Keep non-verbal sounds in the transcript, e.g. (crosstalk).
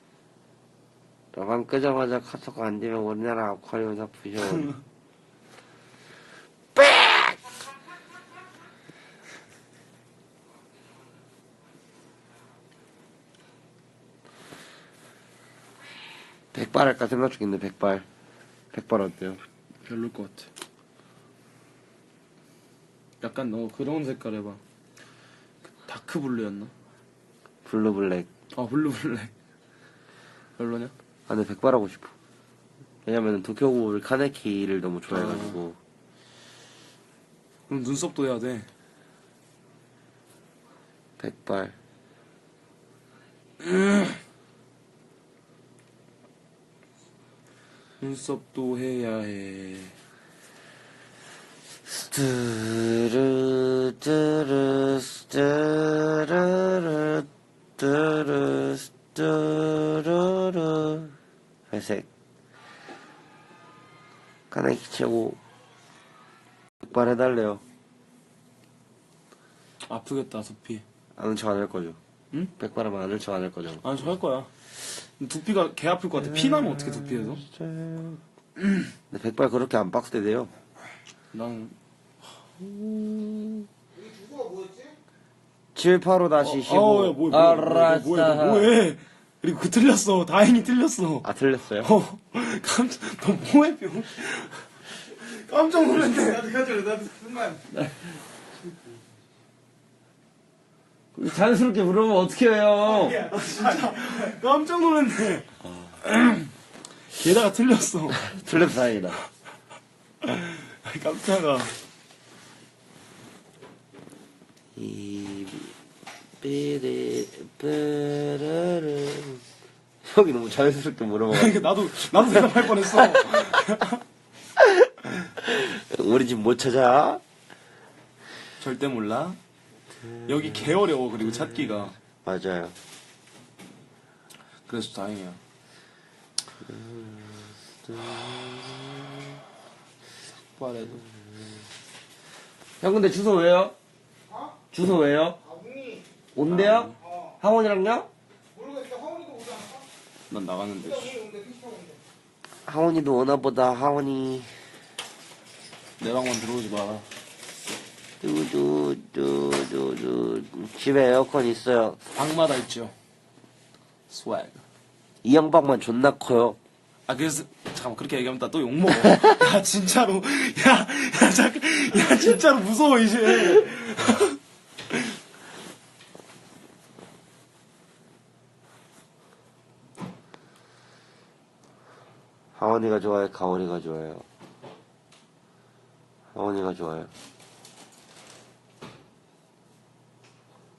너만 끄자마자 카톡 안 되면 우리나라 아쿠아리움 다 부셔. (laughs) 백발 할까 생각 중인데 백발. 백발 어때요? 별로일 것 같아. 약간 너 그런 색깔 해봐. 그 다크 블루였나? 블루 블랙. 아 블루 블랙. 별로냐? 아, 근데 백발 하고 싶어. 왜냐면 도쿄구울 카네키를 너무 좋아해가지고. 그럼 눈썹도 해야 돼. 백발. (clears throat) 눈썹도 해야 해. 스트르 스트르 스트르르 스트르 스트르르 회색 카네키 최고 백발 해달래요 아프겠다 두피. 아는 척 안 할 거죠 응? 백발하면 아는 척 안 할 거죠 아니 저할 거야. 두피가 개 아플 것 같아. 피 나면 어떻게 두피에서? 근데 백발 그렇게 안 빡세대요 난 785 다시 어, 15 야, 뭐야, 뭐야, 뭐야, 뭐야? 그리고 그 틀렸어. 다행히 틀렸어. 아 틀렸어요? 어, 깜짝, 너 뭐해, 병? 깜짝 놀랐네. 나도 깜짝 나도 순간 자연스럽게 물어보면 어떻게 해요 깜짝 놀랐네. 게다가 틀렸어. (laughs) 틀려서 다행이다 깜짝아. 이 삐리 삐르르 형이 너무 자연스럽게 물어봐 (laughs) 나도, 나도 대답할 뻔했어. (laughs) 우리 집 못 찾아? 절대 몰라. 여기 개 어려워, 그리고 찾기가. 맞아요 그래서 다행이야. 말해도. 형 근데 주소 왜요? 주소 왜요? 아 온대요? 어? 모르겠어 오지 않을까? 난 나갔는데. 웅이 온대 택시 타고 온대 하원이도 오나 보다 하원이 내 방만 들어오지 마. 두두두두두 집에 에어컨 있어요 방마다 있죠. 스웩. 이 양방만 존나 커요 아 그래서 잠깐 만 그렇게 얘기하면 나 또 욕 먹어 (laughs) 야 진짜로 야, 야 잠깐 야 진짜로 무서워 이제 하원이가 좋아요 가원이가 좋아요. 하원이가 좋아요.